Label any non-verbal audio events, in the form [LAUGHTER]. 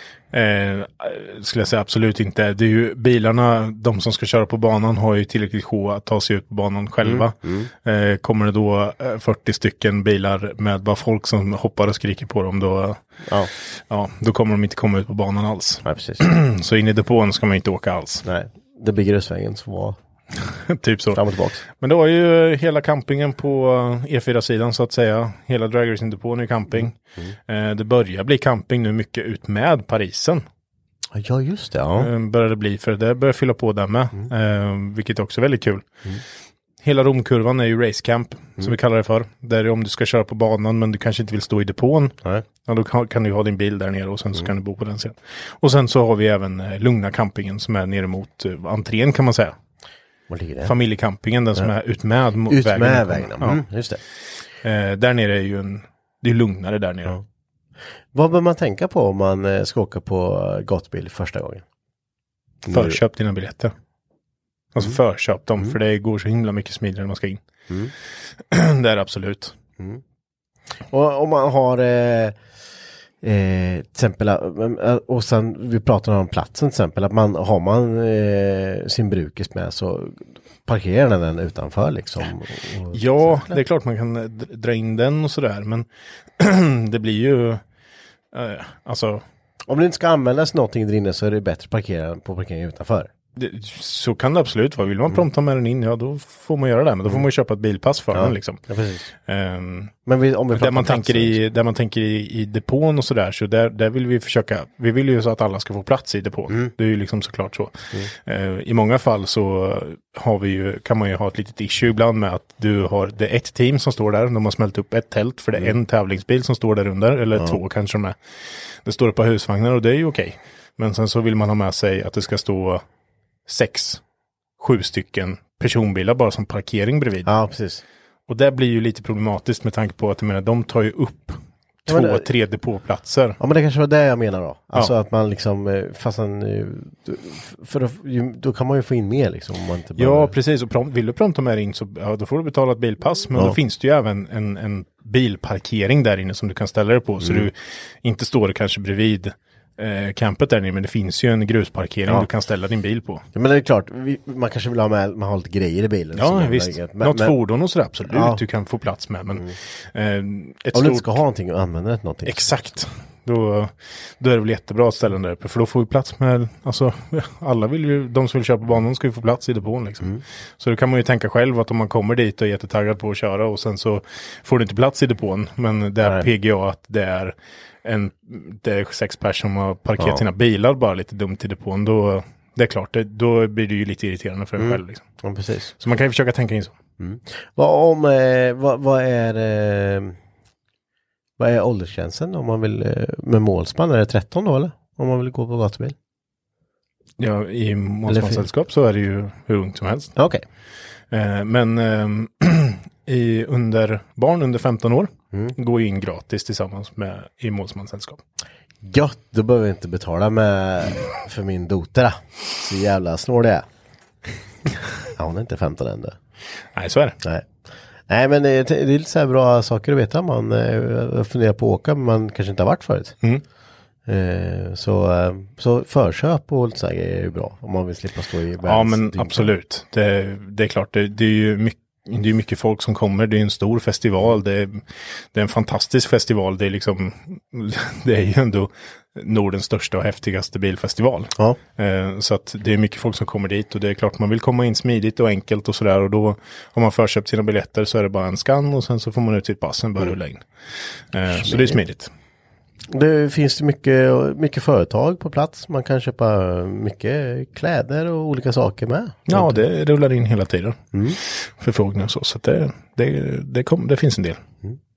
Eh, skulle jag säga absolut inte. Det är ju bilarna, de som ska köra på banan har ju tillräckligt sjå att ta sig ut på banan själva. Mm, Eh, kommer det då eh, 40 stycken bilar med bara folk som hoppar och skriker på dem då, Ja, ja, då kommer de inte komma ut på banan alls. nej, precis. [CLEARS THROAT] Så in i depån ska man inte åka alls. nej, det blir grusvägen som var [LAUGHS] typ så. fram och tillbaka. Men det var ju hela campingen på E4-sidan så att säga. Hela dragracing-depån är ju camping. Mm, Eh, det börjar bli camping nu mycket ut med Parisen. Ja, just det. Ja. Mm. Eh, börjar det bli för det börjar fylla på där med. Eh, vilket är också väldigt kul. Hela Romkurvan är ju racecamp Mm. som vi kallar det för. Där är om du ska köra på banan men du kanske inte vill stå i depån. Nej. Mm. Ja, då kan, kan du ha din bil där nere och sen så kan du bo på den sidan. Och sen så har vi även eh, Lugna campingen som är nere mot eh, entrén kan man säga. Var ligger det? Familjecampingen, den som är utmed mot Ut vägen. med vägen. Mm, Ja. just det. Eh, där nere är ju en, det är lugnare där nere. Vad bör man tänka på om man eh, ska åka på eh, gatubil första gången? Förköp dina biljetter. Alltså Mm. förköp dem, för det går så himla mycket smidigare när man ska in. Mm. [CLEARS THROAT] det är det absolut. Och om man har eh, eh, till exempel, eh, och sen vi pratade om platsen till exempel, att man, har man eh, sin brukis med så parkerar den den utanför liksom. Och, och, Ja, det är klart man kan eh, dr- dra in den och sådär, men [CLEARS THROAT] det blir ju... Eh, alltså, Om det inte ska användas någonting där inne så är det bättre att parkera på parkeringen utanför. det, så kan det absolut vara. Vill Mm. man prompta med den in, ja då får man göra det. Men då får man ju köpa ett bilpass för den liksom. Ja, precis. Ehm, Men vi, om vi pratar Där man, om platsen liksom. tänker i, där man tänker i, i depån och sådär, så där, där vill vi försöka, vi vill ju så att alla ska få plats i depån. Mm. Det är ju liksom såklart så. Eh, I många fall så har vi ju, kan man ju ha ett litet issue ibland med att du har, det är ett team som står där, de har smält upp ett tält för det är Mm. en tävlingsbil som står där under, eller två kanske de är. Det står ett par husvagnar och det är ju okej. Men sen så vill man ha med sig att det ska stå sex, sju stycken personbilar bara som parkering bredvid. Ja, precis. Och det blir ju lite problematiskt med tanke på att jag menar, de tar ju upp men två, det- tre depåplatser. Ja men det kanske var det jag menar då. Alltså Ja. att man liksom, eh, fast man, eh, du- för då, ju- då kan man ju få in mer liksom om man inte Ja, precis. Och prom- vill du prompta med dig in så ja, då får du betala ett bilpass. Men Ja. då finns det ju även en, en bilparkering där inne som du kan ställa dig på. Så Mm. du inte står kanske bredvid eh, campet där inne. Men det finns ju en grusparkering Ja. du kan ställa din bil på. Ja, men det är klart, vi, man kanske vill ha med, man har lite grejer i bilen. som Ja, är visst. läget. Något fordon och sådär, absolut. Ja. Mm. Du kan få plats med. Men eh, ett Om du stort... inte ska ha någonting och använda det till Typ. någonting. Exakt. Då, då är det väl jättebra att ställa den där uppe. För då får vi plats med, alltså alla vill ju, de som vill köra på banan ska ju få plats i depån liksom. Så då kan man ju tänka själv att om man kommer dit och är jättetaggad på att köra och sen så får du inte plats i depån. Men det är PGA att det är en, det är sex personer som har parkerat Ja. sina bilar bara lite dumt i depån. Då, det är klart, det, då blir det ju lite irriterande för en själv liksom. Ja, precis. Så man kan ju försöka tänka in så. Vad om, eh, vad, vad är, eh, vad är åldersgränsen om man vill, eh, med målsman, är det 13 då eller? Om man vill gå på gatubil? Ja, i fint. målsmanssällskap så är det ju hur ungt som helst. Ja, Okej. Eh, [CLEARS THROAT] men ehm, i, under, barn under 15 år går ju in gratis tillsammans med i målsmanssällskap. Gött, då behöver jag inte betala med, för min doter. Så jävla snål det [LAUGHS] är. Ja, hon är inte 15 än du. Nej, så är det. Nej. Nej men det är, det är lite så här bra saker att veta om man eh, funderar på att åka men man kanske inte har varit förut. Mm. Eh, så, eh, så förköp och lite så här grejer är ju bra om man vill slippa stå i ja, världens men dygn. absolut. Det, det är klart, det, det är ju mycket det är mycket folk som kommer, det är en stor festival, det är, det är en fantastisk festival, det är liksom, [LAUGHS] det är ju ändå Nordens största och häftigaste bilfestival. Ja. Eh, Så att det är mycket folk som kommer dit och det är klart man vill komma in smidigt och enkelt och sådär och då har man förköpt sina biljetter så är det bara en skann och sen så får man ut sitt pass, sen börjar rulla in. Eh, Så det är Mm. smidigt. Det finns det mycket, mycket företag på plats. Man kan köpa mycket kläder och olika saker med. Ja, det Mm. rullar in hela tiden. Förfrågningar och så, så att det, det, det, kom, det finns en del.